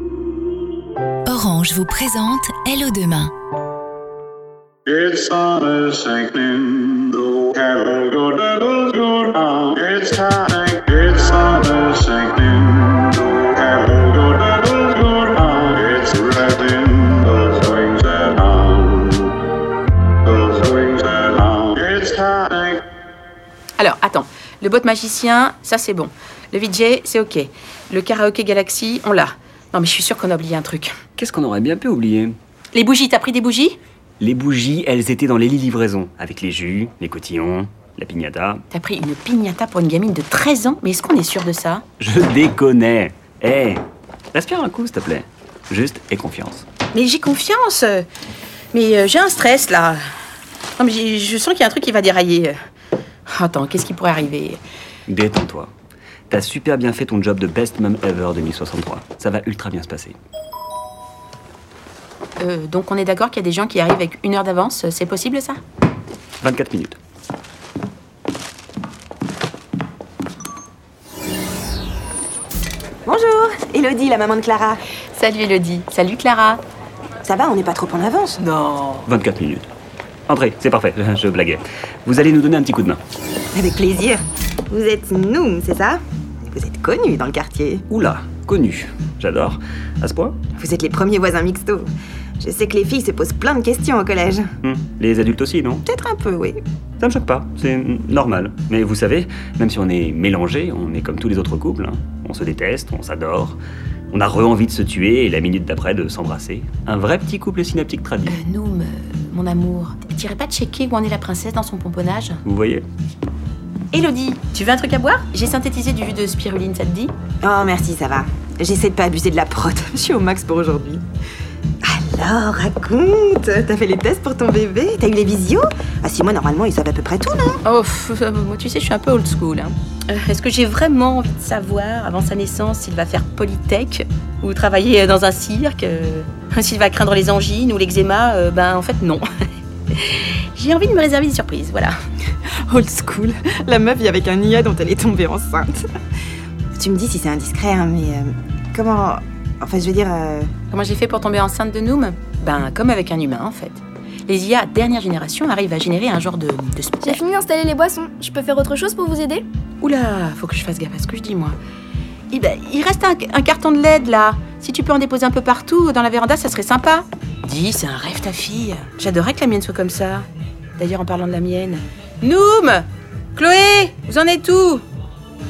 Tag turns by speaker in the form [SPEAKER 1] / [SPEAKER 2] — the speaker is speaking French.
[SPEAKER 1] Orange vous présente Hello Demain.
[SPEAKER 2] It's on a sinking, the cattle go down, go down. It's time, it's on a sinking, the cattle go down, go down. It's rising, the swings are down, the swings are down. It's time.
[SPEAKER 3] Alors, attends. Le bot magicien, ça c'est bon. Le VJ, c'est ok. Le karaoké Galaxy, on l'a. Non, mais je suis sûre qu'on a oublié un truc.
[SPEAKER 4] Qu'est-ce qu'on aurait bien pu oublier
[SPEAKER 3] Les bougies, t'as pris des bougies
[SPEAKER 4] Les bougies, elles étaient dans les lits livraison, avec les jus, les cotillons, la pignata.
[SPEAKER 3] T'as pris une pignata pour une gamine de 13 ans Mais est-ce qu'on est sûr de ça
[SPEAKER 4] Je déconnais Hé Respire un coup, s'il te plaît. Juste et confiance.
[SPEAKER 3] Mais j'ai confiance Mais euh, j'ai un stress, là. Non, mais j'ai- je sens qu'il y a un truc qui va dérailler. Attends, qu'est-ce qui pourrait arriver
[SPEAKER 4] Détends-toi. T'as super bien fait ton job de best mom ever 2063. Ça va ultra bien se passer.
[SPEAKER 3] Euh, Donc, on est d'accord qu'il y a des gens qui arrivent avec une heure d'avance C'est possible, ça
[SPEAKER 4] 24 minutes.
[SPEAKER 5] Bonjour, Elodie, la maman de Clara.
[SPEAKER 3] Salut, Elodie. Salut, Clara.
[SPEAKER 5] Ça va, on n'est pas trop en avance.
[SPEAKER 3] Non.
[SPEAKER 4] 24 minutes. Entrez, c'est parfait, je blaguais. Vous allez nous donner un petit coup de main.
[SPEAKER 5] Avec plaisir. Vous êtes Noom, c'est ça Vous êtes connus dans le quartier.
[SPEAKER 4] Oula, connu. J'adore. À ce point
[SPEAKER 5] Vous êtes les premiers voisins mixtos. Je sais que les filles se posent plein de questions au collège.
[SPEAKER 4] Hmm, Les adultes aussi, non
[SPEAKER 5] Peut-être un peu, oui.
[SPEAKER 4] Ça me choque pas, c'est normal. Mais vous savez, même si on est mélangé, on est comme tous les autres couples. hein. On se déteste, on s'adore. On a re-envie de se tuer et la minute d'après de s'embrasser. Un vrai petit couple synaptique tradit.
[SPEAKER 3] Euh, Noom, euh, mon amour, t'irais pas checker où en est la princesse dans son pomponnage
[SPEAKER 4] Vous voyez
[SPEAKER 3] Elodie, tu veux un truc à boire J'ai synthétisé du jus de spiruline, ça te dit
[SPEAKER 5] Oh, merci, ça va. J'essaie de pas abuser de la prod. Je suis au max pour aujourd'hui. Alors, raconte T'as fait les tests pour ton bébé T'as eu les visios Ah si, moi, normalement, ils savent à peu près tout, non
[SPEAKER 3] Oh, pff, euh, moi tu sais, je suis un peu old school. hein. Euh, Est-ce que j'ai vraiment envie de savoir, avant sa naissance, s'il va faire polytech ou travailler euh, dans un cirque euh, S'il va craindre les angines ou l'eczéma euh, Ben en fait, non. j'ai envie de me réserver des surprises, voilà.
[SPEAKER 5] Old school. La meuf, il y avec un IA dont elle est tombée enceinte. Tu me dis si c'est indiscret, hein, mais... euh, comment... Enfin, je veux dire... euh,
[SPEAKER 3] Comment j'ai fait pour tomber enceinte de Noom Ben comme avec un humain en fait. Les IA dernière génération arrivent à générer un genre de, de
[SPEAKER 6] J'ai fini d'installer les boissons. Je peux faire autre chose pour vous aider
[SPEAKER 3] Oula, faut que je fasse gaffe à ce que je dis, moi. Eh ben, il reste un, un carton de LED, là. Si tu peux en déposer un peu partout, dans la véranda, ça serait sympa. Dis, c'est un rêve, ta fille. J'adorerais que la mienne soit comme ça. D'ailleurs, en parlant de la mienne... Noom Chloé Vous en êtes où